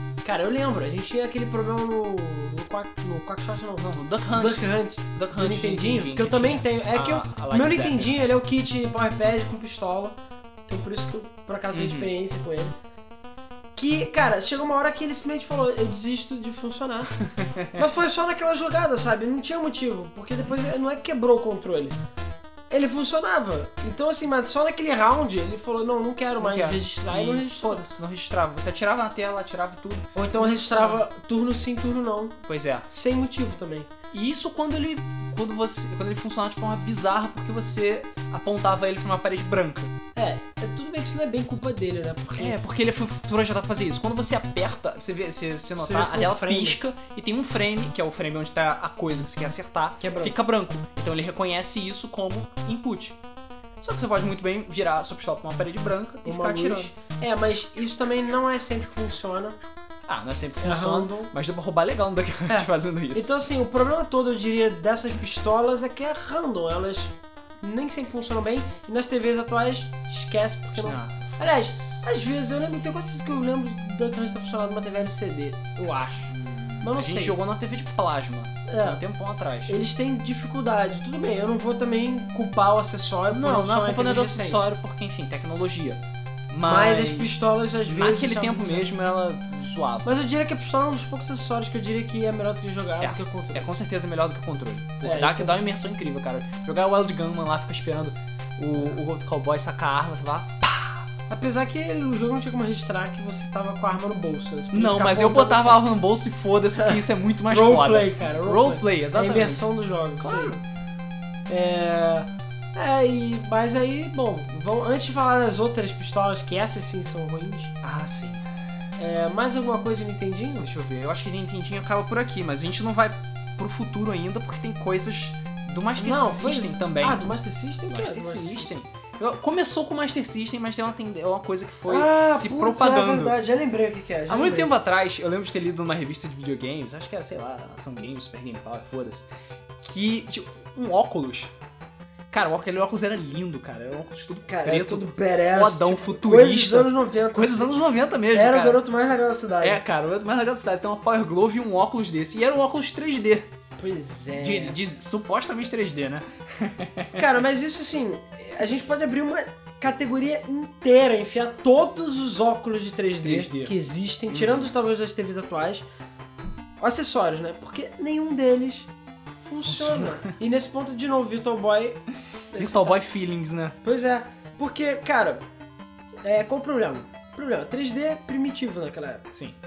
Cara, eu lembro, a gente tinha aquele problema no. no Quack. No Quackshot não, não. Não, Tipo, Duck Hunt. Duck Hunt, Duck do Hunt Ah, Nintendinho, que eu também tenho. É que eu, meu Nintendinho, ele é o kit Power Pad com pistola. Então por isso que eu, por acaso, tenho Uhum. experiência com ele. Que, cara, chegou uma hora que ele simplesmente falou, eu desisto de funcionar. Mas foi só naquela jogada, sabe? Não tinha motivo. Porque depois ele- não é que quebrou o controle. Ele funcionava. Então, assim, mas só naquele round ele falou, não, não quero mais registrar. E não registrou. Foda-se, não registrava. Você atirava na tela, atirava e tudo. Ou então registrava turno sim, turno não. Pois é. Sem motivo também. E isso quando ele. Quando você. Quando ele funcionava de forma bizarra, porque você apontava ele pra uma parede branca. É, é tudo bem que isso não é bem culpa dele, né? Porque É, porque ele foi projetado pra fazer isso. Quando você aperta, você vê, você, você Você notar, vê a um tela frame. pisca e tem um frame, que é o frame onde tá a coisa que você quer acertar, Que é branco. fica branco. Então ele reconhece isso como input. Só que você pode muito bem virar a sua pistola pra uma parede branca e uma ficar luz. atirando. É, mas isso também não é sempre que funciona. Ah, não é sempre que É funciona. random. Mas deu pra roubar legal no Duck Hunt É. fazendo isso. Então, assim, o problema todo, eu diria, dessas pistolas é que é random. Elas nem sempre funcionam bem. E nas TVs atuais, esquece porque não. Ah, Aliás, às vezes eu lembro, tem coisas que tá eu lembro da Trans ter funcionado numa TV LCD, eu acho. Mas não Hum, a gente sei. jogou na TV de plasma, É. há um tempão atrás. Eles têm dificuldade. Tudo bem, eu não vou também culpar o acessório. por Não, só não é culpa não é do inteligente. acessório, porque enfim, tecnologia. Mas, Mas, as pistolas, às vezes. naquele são- tempo mesmo ela zoava. Mas eu diria que a pistola é um dos poucos acessórios que eu diria que é melhor do que jogar É. do que o controle. É com certeza melhor do que o controle. Pô, É, dá, dá uma imersão incrível, cara. Jogar Wild Gunman lá, fica esperando o, o outro cowboy sacar a arma, você vai lá. Apesar que o jogo não tinha como registrar que você tava com a arma no bolso. né? Você podia Não, ficar mas eu apontando botava a assim. arma no bolso e foda-se, porque isso é muito mais foda. Roleplay, cara. Roleplay. Roleplay, É a exatamente. invenção dos jogos. Claro. sim. É... é, e... mas aí, bom, vamos... antes de falar das outras pistolas, que essas sim são ruins, Ah, sim. é... mais alguma coisa de Nintendinho? Deixa eu ver. Eu acho que Nintendinho acaba por aqui, mas a gente não vai pro futuro ainda, porque tem coisas do Master Não, pois- System é. também. Ah, do Master System? Do cara, Master System. Eu- Começou com o Master System, mas tem uma, tende- é uma coisa que foi Ah, se putz, É propagando. verdade, já lembrei o que, que é. já Há muito lembrei. tempo atrás, eu lembro de ter lido numa revista de videogames, acho que era, sei lá, Ação Games, Super Game Power, foda-se, que, tipo, um óculos. Cara, o óculos- aquele óculos era lindo, cara. Era um óculos todo Cara, era preto, todo todo fodão, badass, Coisa dos futurista. anos 90. Coisas dos anos 90 mesmo, Era o cara. garoto mais legal da cidade. É, cara, o mais legal da cidade, você tem uma Power Glove e um óculos desse. E era um óculos 3D, Pois é. de, de- supostamente 3D, né? Cara, mas isso assim, a gente pode abrir uma categoria inteira, enfiar todos os óculos de 3D, 3D. que Uhum. existem, tirando talvez as TVs atuais, acessórios, né? Porque nenhum deles funciona. E nesse ponto, de novo, Virtual Boy. Little Boy Feelings, né? Pois é, porque, cara, é, qual o problema? O problema. 3D é primitivo naquela época. Sim.